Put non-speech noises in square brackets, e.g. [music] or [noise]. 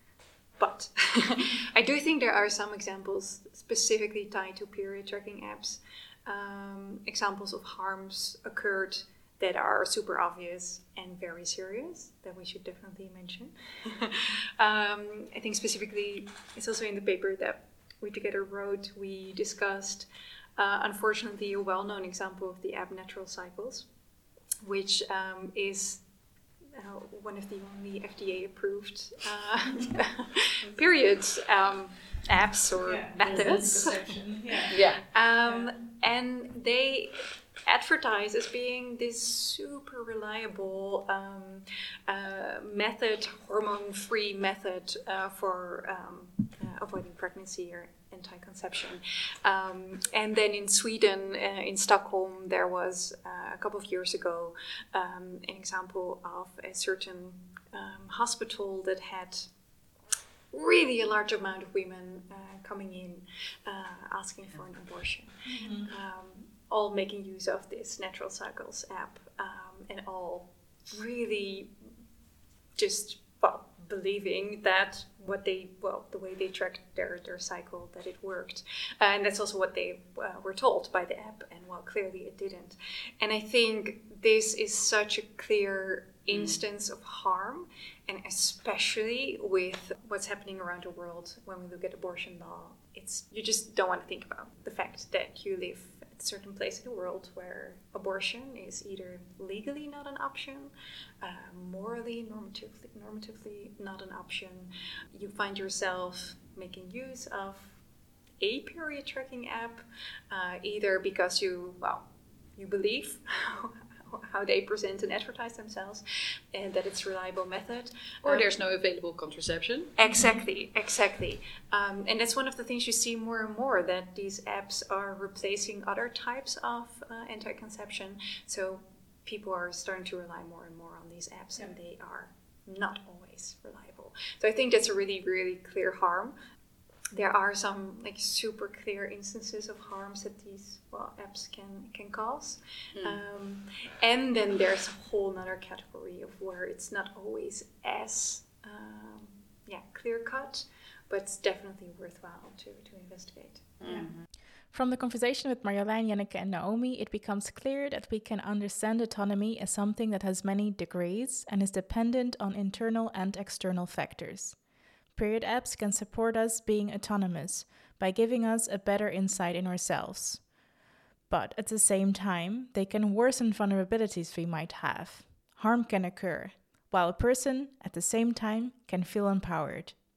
But [laughs] I do think there are some examples specifically tied to period tracking apps, um, examples of harms occurred that are super obvious and very serious that we should definitely mention. [laughs] um, I think specifically, it's also in the paper that we together wrote, we discussed, uh, unfortunately, a well known example of the app Natural Cycles, which um, is uh, one of the only FDA approved uh, [laughs] periods um, apps or yeah, methods. yeah. [laughs] yeah. Um, yeah. And they advertised as being this super reliable um, uh, method, hormone free method uh, for um, avoiding pregnancy or anti-conception. Um, and then in Sweden, uh, in Stockholm, there was uh, a couple of years ago um, an example of a certain um, hospital that had really a large amount of women uh, coming in asking for an abortion. Mm-hmm. Um, all making use of this Natural Cycles app um, and all really just well believing that what they well the way they tracked their their cycle that it worked. Uh, and that's also what they uh, were told by the app and well clearly it didn't. And i think this is such a clear mm. instance of harm and especially with what's happening around the world. When we look at abortion law it's you just don't want to think about the fact that you live certain place in the world where abortion is either legally not an option, uh, morally, normatively, normatively not an option. You find yourself making use of a period tracking app, uh, either because you, well, you believe [laughs] how they present and advertise themselves, and that it's a reliable method. Or um, there's no available contraception. Exactly, exactly. Um, and that's one of the things you see more and more that these apps are replacing other types of uh, anti-conception. So people are starting to rely more and more on these apps, yeah. and they are not always reliable. So I think that's a really, really clear harm there are some like super clear instances of harms that these well apps can can cause mm. um, and then there's a whole other category of where it's not always as um, yeah clear cut but it's definitely worthwhile to, to investigate mm-hmm. From the conversation with Marjolein, Jenneke, and Naomi, it becomes clear that we can understand autonomy as something that has many degrees and is dependent on internal and external factors. Period apps can support us being autonomous by giving us a better insight in ourselves. But at the same time, they can worsen vulnerabilities we might have. Harm can occur, while a person, at the same time, can feel empowered.